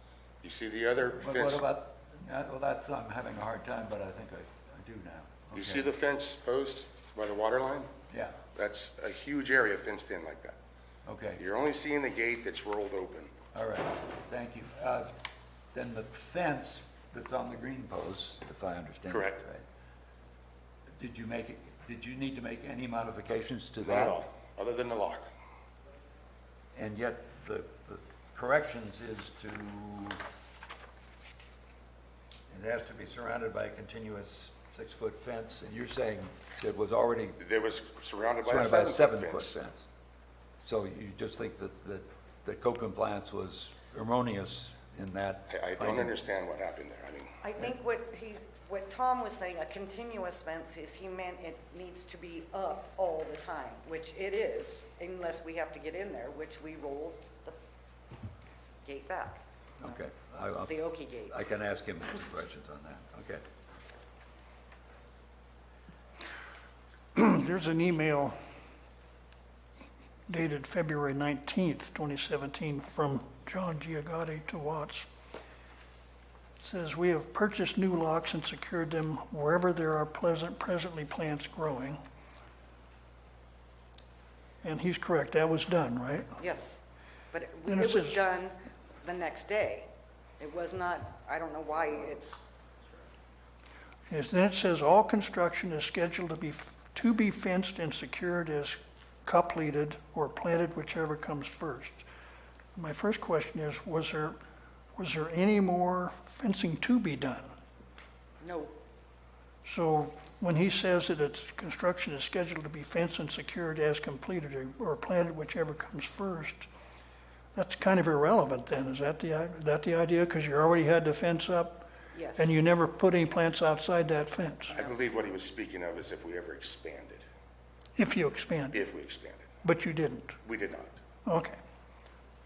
You see the other But what fence? about, uh, well, that's, I'm having a hard time, but I think I, I do now. You Okay. see the fence post by the water line? Yeah, That's a huge area fenced in like that. okay. You're only seeing the gate that's rolled open. All right, thank you. Uh, Then the fence that's on the green post, if I understand it right? Correct. Did you make, it? did you need to make any modifications to that? Not at all, other than the lock. And yet, the the corrections is to, it has to be surrounded by a continuous six-foot fence, and you're saying it was already It was surrounded by a surrounded by a seven-foot seven-foot fence. fence. So you just think that, that, that code compliance was erroneous in that? I, I don't finding? understand what happened there. I mean, I think what he, what Tom was saying, a continuous fence, is he meant it needs to be up all the time, which it is, unless we have to get in there, which we roll the gate back, Okay, I, I'll- the Oki gate. I can ask him some questions on that, okay. There's an email dated February 19th, 2017, from John Giagotti to Watts. It Says, "We have purchased new locks and secured them wherever there are pleasant, presently plants growing." And he's correct, that was done, right? Yes, but it- And it it was says- done the next day. It was not, I don't know why it's Yes, then it says, "All construction is scheduled to be, to be fenced and secured as completed or planted, whichever comes first." My first question is, was there, was there any more fencing to be done? no So when he says that it's, construction is scheduled to be fenced and secured as completed or- or planted, whichever comes first, that's kind of irrelevant then, is that the, i- that the idea? Because you already had the fence up Yes. and you never put any plants outside that fence, I believe what he was speaking of is if we ever expanded, if you expand. if we expanded. But you didn't? We did not. Okay.